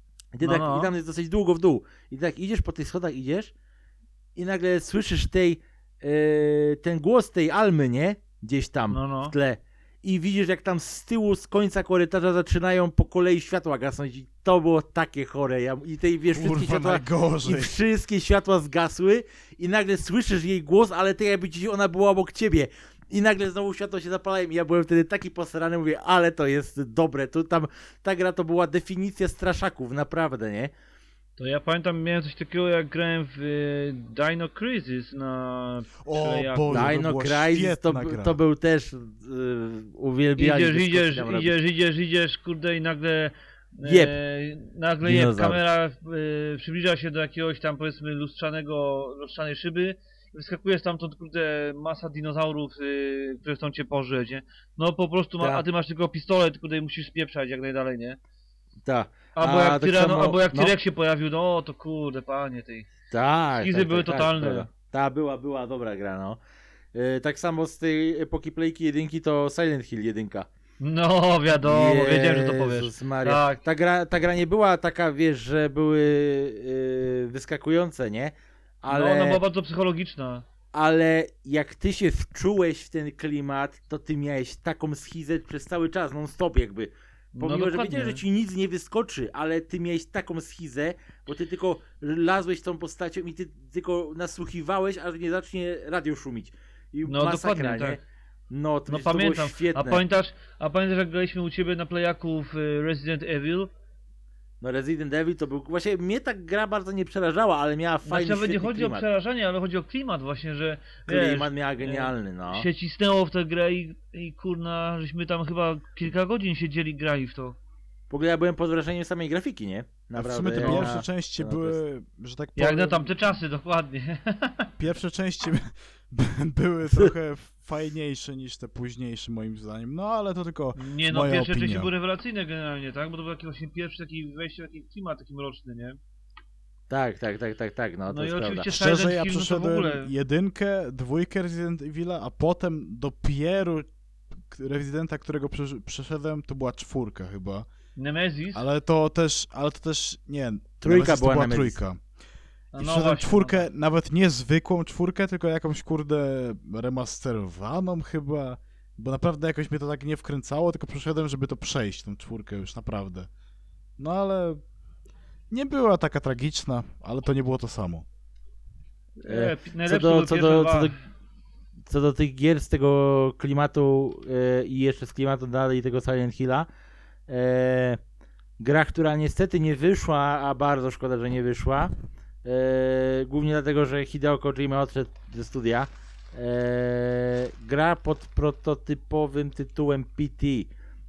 I, ty No, tak, no. I tam jest dosyć długo w dół. I tak idziesz po tych schodach, idziesz i nagle słyszysz tej, e, ten głos tej Almy, nie? Gdzieś tam No, no. w tle. I widzisz, jak tam z tyłu, z końca korytarza zaczynają po kolei światła gasnąć. I to było takie chore. Ja, I tej, wiesz, wszystkie Kurwa, światła i najgorzej! wszystkie światła zgasły i nagle słyszysz jej głos, ale ty jakby ci ona była obok ciebie. I nagle znowu światło się zapalają i ja byłem wtedy taki posrany, mówię, ale to jest dobre, tu tam, ta gra to była definicja straszaków, naprawdę, nie? To ja pamiętam, miałem coś takiego jak grałem w y, Dino Crisis na O Przejazd. Boże, to Dino była Crisis to, świetna gra. to był też yy, uwielbiany. Idziesz, idziesz, idziesz, idziesz, idziesz, kurde i nagle... e, Jeb. nagle jeb, Dinozaur. kamera e, przybliża się do jakiegoś tam powiedzmy lustrzanego, lustrzanej szyby i wyskakuje stamtąd kurde masa dinozaurów, e, które chcą cię pożyć, nie? No po prostu, ma, Tak. a ty masz tylko pistolet, kurde i musisz spieprzać jak najdalej, nie? Tak, Albo A, jak, tak tyran, samo- albo jak no. Tyrek się pojawił, no to kurde panie tej. tak. Skizy tak, były tak, totalne. Tak, ta była, była dobra gra, no. Yy, tak samo z tej epoki Playki jedynki to Silent Hill jedynka. No wiadomo, wiedziałem, że to powiesz. Jezus Maria. Tak, Ta, gra, ta gra nie była taka, wiesz, że były yy, wyskakujące, nie? Ale, ale... no ona była bardzo psychologiczna. ale jak ty się wczułeś w ten klimat, to ty miałeś taką schizę przez cały czas, non stop jakby. Pomimo, no że dokładnie. wiedziałeś, że ci nic nie wyskoczy, ale ty miałeś taką schizę, bo ty tylko lazłeś tą postacią i ty tylko nasłuchiwałeś, aż nie zacznie radio szumić. I No, masakra, nie? dokładnie, tak. No, to, No no, to było pamiętam. świetne. A pamiętasz, a pamiętasz jak graliśmy u ciebie na playaku w e, Resident Evil? No Resident Evil to był... Właśnie mnie ta gra bardzo nie przerażała, ale miała fajny, Znaczy nawet nie świetny chodzi klimat. o przerażenie, ale chodzi o klimat właśnie, że wiesz, e, Klimat miała genialny, no. się cisnęło w tę grę i, i kurna, żeśmy tam chyba kilka godzin siedzieli i grali w to. W ogóle ja byłem pod wrażeniem samej grafiki, nie? A w Naprawdę. sumie te ona- pierwsze części ona były, że tak Jak powiem, na tamte czasy, dokładnie. pierwsze części by- były trochę fajniejsze niż te późniejsze moim zdaniem, no ale to tylko Nie no, Moja pierwsze opinia. części były rewelacyjne generalnie, tak? Bo to był taki właśnie pierwszy taki wejście, taki klimat taki mroczny, nie? Tak, tak, tak, tak, tak, no, No to i jest prawda. oczywiście- Szczerze, Silent ja Hill, no to w przeszedłem ogóle- jedynkę, dwójkę Resident Evil'a, a potem dopiero k- Residenta, którego przeż- przeszedłem, to była czwórka chyba. Nemesis? Ale to też, ale to też, nie, Trójka Nemesis to była była Nemesis. trójka. No I przeszedłem właśnie, no. czwórkę, nawet nie zwykłą czwórkę, tylko jakąś kurde remasterowaną chyba. Bo naprawdę jakoś mnie to tak nie wkręcało, tylko przyszedłem, żeby to przejść, tą czwórkę już naprawdę. No ale nie była taka tragiczna, ale to nie było to samo. E, E, pi- Co najlepsze do, były co, pierwsze do, dwa. co, do, co do tych gier z tego klimatu e, i jeszcze z klimatu dalej tego Silent Hilla, e, gra, która niestety nie wyszła, a bardzo szkoda, że nie wyszła, e, głównie dlatego, że Hideo Kojima odszedł ze studia, e, gra pod prototypowym tytułem PT,